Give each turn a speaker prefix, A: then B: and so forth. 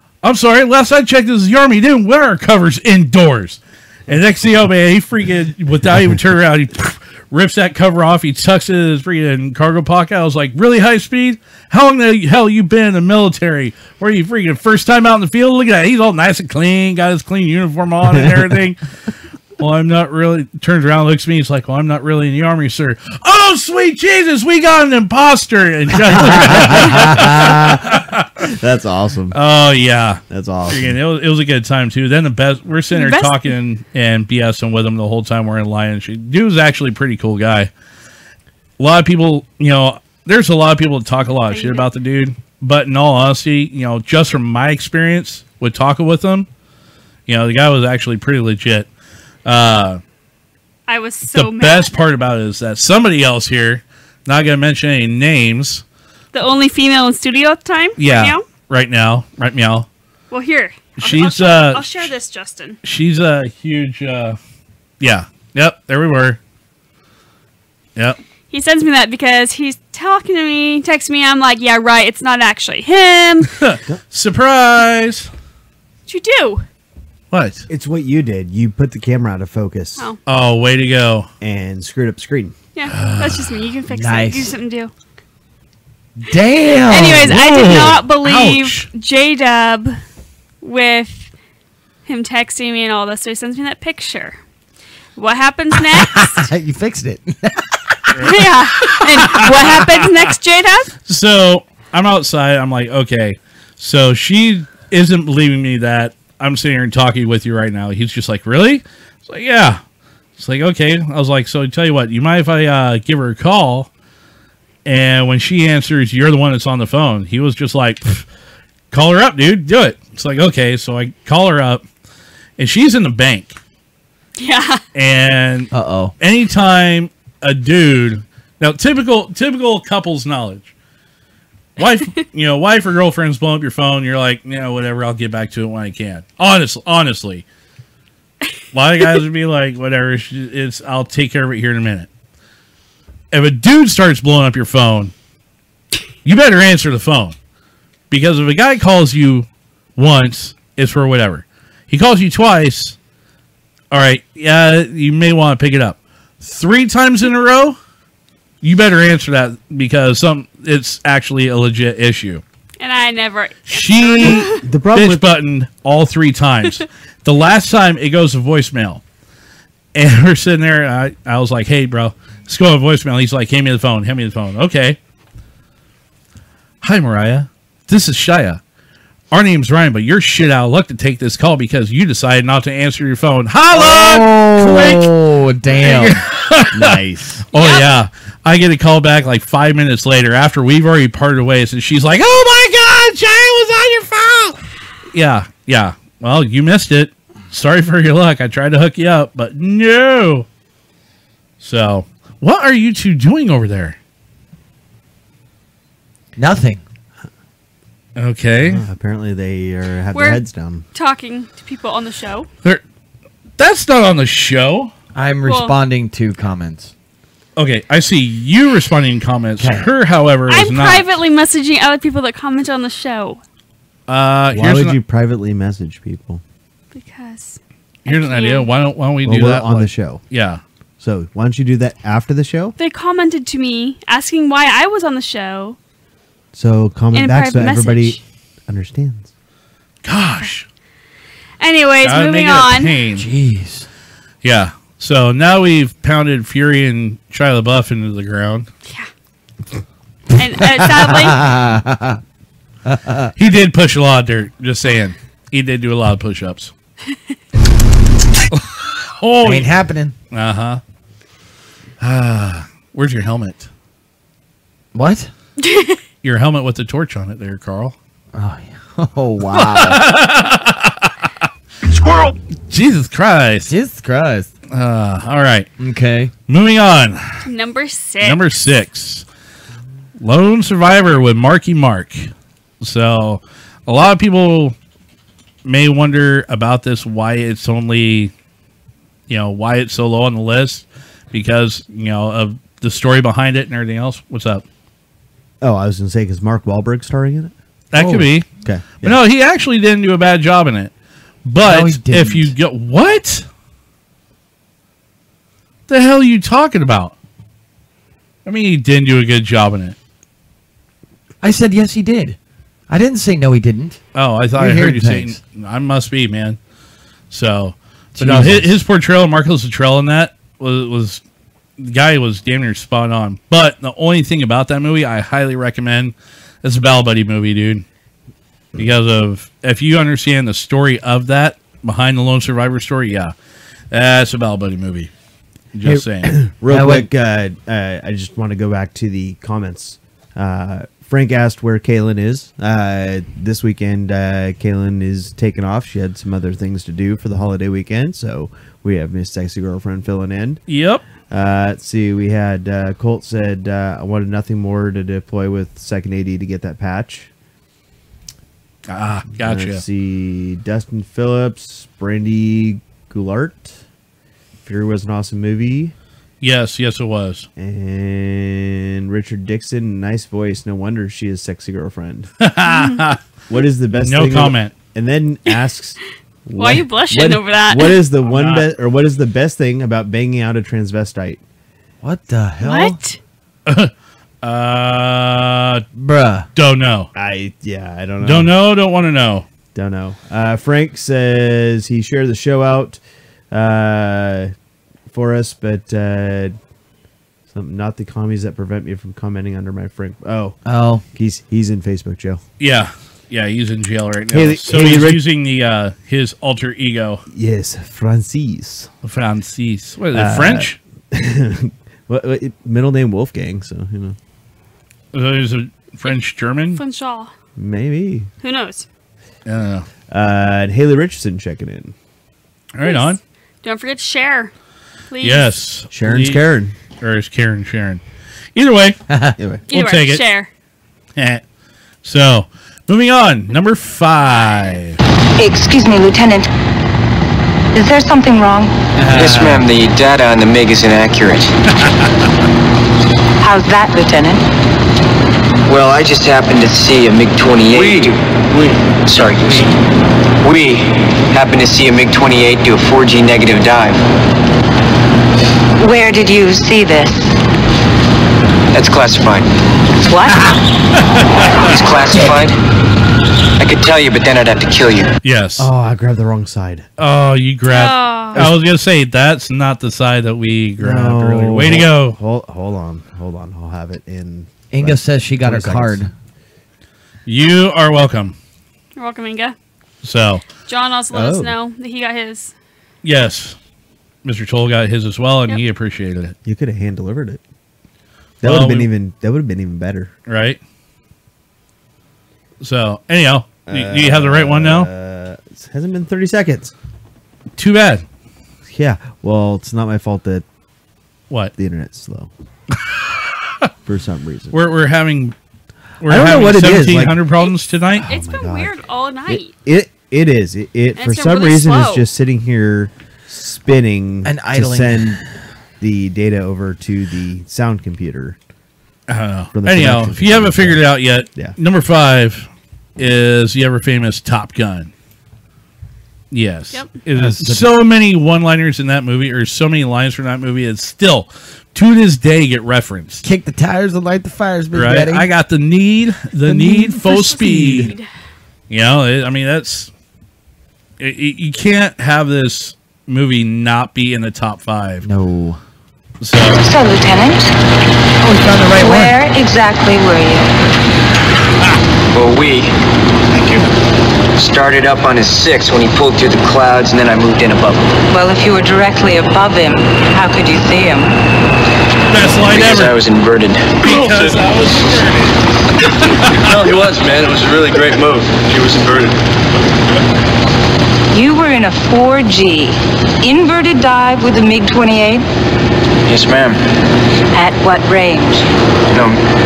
A: I'm sorry. Last I checked, this is the army. They Didn't wear our covers indoors. And next thing you know, man, he freaking without even turning around, he rips that cover off. He tucks it in his freaking cargo pocket. I was like, really high speed? How long the hell you been in the military? Where you freaking first time out in the field? Look at that. He's all nice and clean, got his clean uniform on and everything. well, I'm not really. Turns around, looks at me. He's like, well, I'm not really in the army, sir. Oh, sweet Jesus, we got an imposter. And
B: That's awesome.
A: Oh yeah,
B: that's awesome.
A: Freaking, it, was, it was a good time too. Then the best we're sitting there
B: Best-
A: talking and BSing with him the whole time we're in line. And she, dude was actually a pretty cool guy. A lot of people, you know, there's a lot of people that talk a lot of shit about the dude. But in all honesty, you know, just from my experience with talking with him, you know, the guy was actually pretty legit. Uh,
C: I was so
A: the
C: mad.
A: best part about it is that somebody else here, not gonna mention any names.
C: The only female in studio at the time. right
A: Yeah,
C: now?
A: right now, right meow.
C: Well, here. I'll-
A: She's,
C: I'll,
A: uh,
C: I'll share this, Justin.
A: She's a huge. uh Yeah. Yep. There we were. Yep.
C: He sends me that because he's talking to me, texts me. I'm like, yeah, right. It's not actually him.
A: Surprise!
C: What you do?
A: What?
D: It's what you did. You put the camera out of focus.
C: Oh.
A: Oh, way to go!
D: And screwed up the screen.
C: Yeah, that's just me. You can fix
D: Nice.
C: it. You something to do.
B: Damn.
C: Anyways, I did
D: Whoa.
C: not believe J Dub with him texting me and all this. So he sends me that picture. What happens next?
B: you fixed it.
C: yeah. And what happens next, J Dub?
A: So I'm outside. I'm like, okay. So she isn't believing me that I'm sitting here and talking with you right now. He's just like, really? It's like, yeah. It's like, okay. I was like, so I tell you what, you mind if I uh, give her a call? And when she answers, you're the one that's on the phone. He was just like, "Pff, call her up, dude. Do it. It's like, okay. So I call her up, and she's in the bank.
C: Yeah.
A: And
B: uh oh,
A: anytime a dude now typical typical couples knowledge, wife you know wife or girlfriend's blowing up your phone, you're like you know whatever, I'll get back to it when I can. Honestly, honestly, a lot of guys would be like whatever, it's, it's I'll take care of it here in a minute. If a dude starts blowing up your phone, you better answer the phone because if a guy calls you once, it's for whatever. He calls you twice. All right, yeah, you may want to pick it up. Three times in a row, you better answer that because some it's actually a legit issue.
C: And I never.
A: She
D: the
A: bitch button all three times. the last time it goes to voicemail, and we're sitting there. And I I was like, "Hey, bro, let's go to voicemail." He's like, "Hand me the phone. Hand me the phone." Okay. Hi, Mariah. This is Shia. Our name's Ryan, but you're shit out of luck to take this call because you decided not to answer your phone. Holla! Click!
B: Oh damn! nice.
A: Oh yeah, I get a call back like five minutes later after we've already parted ways, and she's like, "Oh my god, Shia was on your phone." Yeah, yeah. Well, you missed it. Sorry for your luck. I tried to hook you up, but no. So, what are you two doing over there?
B: Nothing.
A: Okay.
D: apparently they are have
C: We're
D: their heads down.
C: talking to people on the show.
A: They're- that's not on the show.
B: I'm
C: Well-
B: responding to comments.
A: Okay, I see you responding to comments. Her, however, is
C: I'm
A: not.
C: privately messaging other people that comment on the show
A: Uh,
D: Why
A: here's
D: would
A: an-
D: you privately message people?
C: because
A: Here's an idea. Why don't Why don't we
D: Well,
A: do
D: we're
A: that
D: on
A: one?
D: the show?
A: Yeah.
D: So why don't you do that after the show?
C: they commented to me asking why I was on the show.
D: So
C: In a
D: comment back so
C: private
D: everybody
C: message.
D: understands.
A: Gosh.
C: Anyways,
A: Gotta make
C: moving
A: it a
C: on.
A: pain.
B: Jeez.
A: Yeah. So now we've pounded Fury and Shia LaBeouf into the ground.
C: And uh, sadly, Uh,
A: he did push a lot of dirt. Just saying, he did do a lot of push-ups. oh,
B: Ain't happening.
A: Uh huh. Ah, where's your helmet?
B: What?
A: Your helmet with the torch on it, there, Carl.
B: Oh wow.
A: Squirrel. Jesus Christ.
B: Jesus Christ.
A: Uh, all right.
B: Okay.
A: Moving on.
C: number six.
A: Number six, Lone Survivor with Marky Mark. So, a lot of people may wonder about this why it's only, you know, why it's so low on the list because, you know, of the story behind it and everything else. What's up?
D: Oh, I was gonna say because Mark Wahlberg starring in it.
A: That
D: Oh.
A: could be.
D: Okay.
A: But no, he actually didn't do a bad job in it. But
B: No, he
A: if
B: didn't.
A: you go, what the hell are you talking about? I mean, he didn't do a good job in it.
B: I said yes, he did. I didn't say no, he didn't.
A: Oh, I thought
B: You're
A: I
B: hearing
A: heard you saying
B: things.
A: I must be man. So But no, his, his portrayal of Marco Luttrell in that was was the guy was damn near spot on. But the only thing about that movie, I highly recommend. It's a Battle Buddy movie, dude. Because of if you understand the story of that behind the Lone Survivor story, yeah, that's a Battle Buddy movie. Just
D: Hey,
A: saying.
D: Real quick, uh, uh, I just want to go back to the comments. Uh, Frank asked where Kaylin is. Uh, this weekend, uh, Kaylin is taking off. She had some other things to do for the holiday weekend, so we have Miss Sexy Girlfriend filling in.
A: Yep.
D: Uh, let's see, we had uh, Colt said, uh, I wanted nothing more to deploy with second AD to get that patch.
A: Ah, gotcha.
D: Let's see, Dustin Phillips, Brandy Goulart. Fury was an awesome movie.
A: Yes, yes, it was.
D: And Richard Dixon, nice voice. No wonder she is sexy girlfriend. what is the best?
A: Ah, No
D: thing
A: comment.
D: and then asks,
C: Why are you
D: what-
C: blushing
D: what-
C: over that?
D: What is the
C: I'm
D: one
C: not.
D: best, or what is the best thing about banging out a transvestite?
B: What the hell?
C: What?
A: Uh,
B: bruh,
A: don't know.
D: I yeah, I don't know.
A: Don't know. Don't want to know.
D: Don't know. Uh, Frank says he shared the show out uh, for us, but uh, something not the commies that prevent me from commenting under my Frank. Oh,
B: Oh,
D: he's he's in Facebook jail.
A: Yeah, yeah, he's in jail right now.
D: Haley-
A: so
D: Haley
A: he's
D: Rick-
A: using the uh, his alter ego,
D: Yes, Francis.
A: Francis. What is it?
D: Uh,
A: French?
D: What, what- it- middle name Wolfgang, so you know
A: Is it uh, French German?
C: Flynn Shaw.
D: maybe.
C: Who knows?
A: I don't know.
D: Uh, and Haley Richardson checking in.
A: Right on.
C: Don't forget to share. Please.
A: Yes,
D: Sharon's
A: Lee-
D: Karen.
A: or is Karen Sharon? Either way,
D: Anyway,
C: Either
A: we'll
C: way,
A: take it.
C: Share.
A: Eh. so moving on, number five.
E: Excuse me, Lieutenant. Is there something wrong?
F: Yes, ma'am, the data on the MiG is inaccurate.
E: How's that, Lieutenant?
F: Well, I just happened to see a MiG 28. We. Do, we. Sorry, Goose. We happened to see a MiG 28 do a 4G negative dive.
E: Where did you see this?
F: That's classified.
E: What?
F: It's classified? I could tell you, but then I'd have to kill you.
A: Yes.
D: oh, I grabbed the wrong side.
A: Oh, you
C: Oh.
A: grabbed. I was gonna say that's not the side that we grabbed earlier. Way to
D: No.
A: go.
D: Hold, hold on, hold on. I'll have it in.
B: Inga says she got her
D: 20 seconds.
B: card.
A: You are welcome.
C: You're welcome, Inga.
A: So
C: John also let
D: Oh.
C: us know that he got his.
A: yes, Mr. Toll got his as well, and
C: Yep.
A: he appreciated it.
D: You could have hand delivered it. That
A: Well,
D: would have been
A: we-
D: even. That would have been even better.
A: right? So, anyhow, do do you have the right one now?
D: Uh, it hasn't been thirty seconds.
A: Too bad.
D: Yeah. Well, it's not my fault that
A: What?
D: the internet's slow for some reason.
A: We're we're having we're
D: I don't know
A: having
D: what it is, like- Oh
A: seventeen hundred problems tonight.
C: It's been
D: God.
C: weird all night.
D: it, it it is it, it
C: And
D: for
C: it's been
D: some
C: really
D: reason it's
C: slow.
D: just sitting here spinning
B: And
D: to
B: idling.
D: send the data over to the sound computer.
A: I don't know.
D: From the
A: Anyhow,
D: production
A: if you haven't
D: company,
A: figured it out yet,
D: Yeah.
A: number five is the ever famous Top Gun. Yes,
C: Yep.
A: it
B: That's the-
A: is so many one-liners in that movie, or so many lines from that movie. It's still to this day get referenced.
B: Kick the tires and light the fires, big
A: Right?
B: daddy.
A: I got the need, the, need, for speed.
C: Speed.
A: You know, it, I mean, that's it, it- you can't have this movie not be in the top five.
B: no.
A: So
E: So, Lieutenant,
B: Oh, we found the right
E: where exactly were you?
F: Well, we. Started up on his six when he pulled through the clouds, and then I moved in above him.
E: Well, if you were directly above him, how could you see him?
A: best line
F: Because I
A: ever.
F: was inverted.
A: Because I was
G: No, he was, man. It was a really great move. She was inverted.
E: You were in a 4G inverted dive with a MiG 28
F: Yes, ma'am.
E: at what range?
F: No,